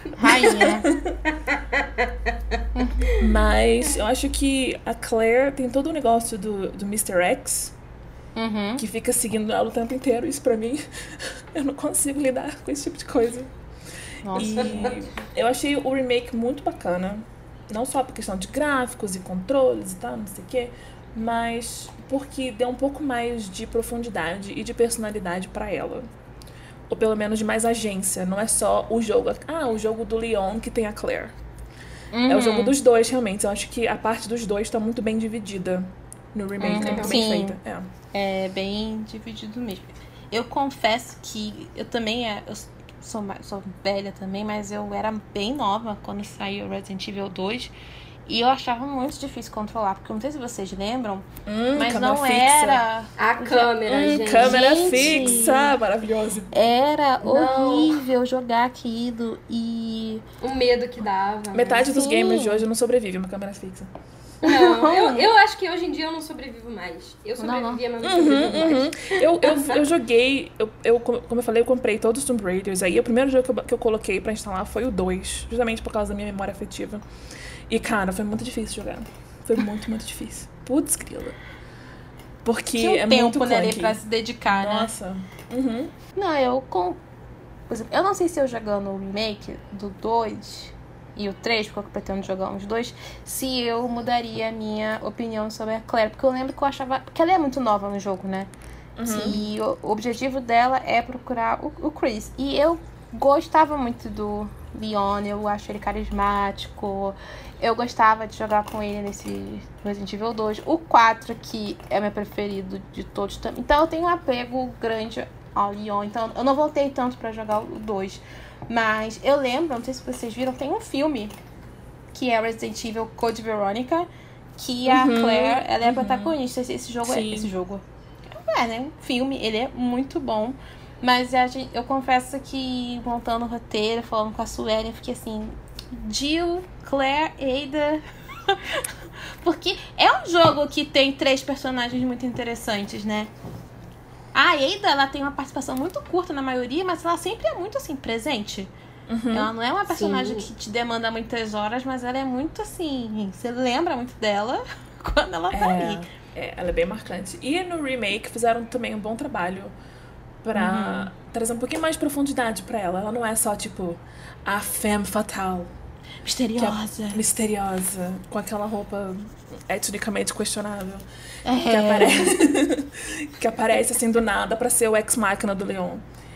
Rainha. Mas eu acho que a Claire tem todo o negócio do, do Mr. X, Uhum. que fica seguindo ela o tempo inteiro. Isso pra mim, eu não consigo lidar com esse tipo de coisa. Nossa. E eu achei o remake muito bacana. Não só por questão de gráficos e controles e tal, não sei o quê. Mas porque deu um pouco mais de profundidade e de personalidade pra ela. Ou pelo menos de mais agência. Não é só o jogo. Ah, o jogo do Leon que tem a Claire. É o jogo dos dois, realmente. Eu acho que a parte dos dois tá muito bem dividida no remake. Tá muito bem Sim. feita. É. É bem dividido mesmo. Eu confesso que eu também é, eu sou, sou velha também, mas eu era bem nova quando saiu Resident Evil 2. E eu achava muito difícil controlar, porque eu não sei se vocês lembram, Hum, mas não fixa. era. A câmera, Hum, gente. câmera Gente. fixa! Maravilhosa. Era Não. horrível jogar aquilo e. O medo que dava. né? Metade dos Sim. gamers de hoje não sobrevive uma câmera fixa. Não, eu, eu acho que hoje em dia eu não sobrevivo mais. Eu sobrevivia, mas não Uhum, sobrevivo mais. uhum. Eu, eu, eu joguei, eu, eu, como eu falei, eu comprei todos os Tomb Raiders. Aí o primeiro jogo que eu, que eu coloquei pra instalar foi o 2, justamente por causa da minha memória afetiva. E, cara, foi muito difícil jogar. Foi muito, muito difícil. Putz, grila. Porque Tinha um é tempo muito né, clunky. pra se dedicar, né? Nossa. Uhum. Não, eu com. Por exemplo, eu não sei se eu jogando o remake do 2 e o 3, porque eu pretendo jogar uns dois, se eu mudaria a minha opinião sobre a Claire. Porque eu lembro que eu achava. Porque ela é muito nova no jogo, né? E o, objetivo dela é procurar o, o Chris. E eu gostava muito do Leon, eu acho ele carismático. Eu gostava de jogar com ele nesse Resident Evil 2. O 4, que é meu preferido de todos. Então eu tenho um apego grande ao Leon. Então eu não voltei tanto pra jogar o 2. Mas eu lembro, não sei se vocês viram, tem um filme que é Resident Evil Code Veronica. Que a Claire, ela é a protagonista. Esse, jogo é. Sim. Esse jogo. É, né? Um filme, ele é muito bom. Mas a gente, eu confesso que montando o roteiro, falando com a Suelen, eu fiquei assim, Jill, Claire, Ada. Porque é um jogo que tem três personagens muito interessantes, né? A Ada, ela tem uma participação muito curta na maioria, mas ela sempre é muito assim, presente. Ela não é uma personagem Sim. que te demanda muitas horas, mas ela é muito assim. Você lembra muito dela quando ela tá ali. É, ela é bem marcante. E no remake fizeram também um bom trabalho pra trazer um pouquinho mais de profundidade pra ela. Ela não é só, tipo, a femme fatale. é Misteriosa. misteriosa, com aquela roupa etnicamente questionável, É. que aparece, que aparece assim do nada pra ser o ex-máquina do Leon.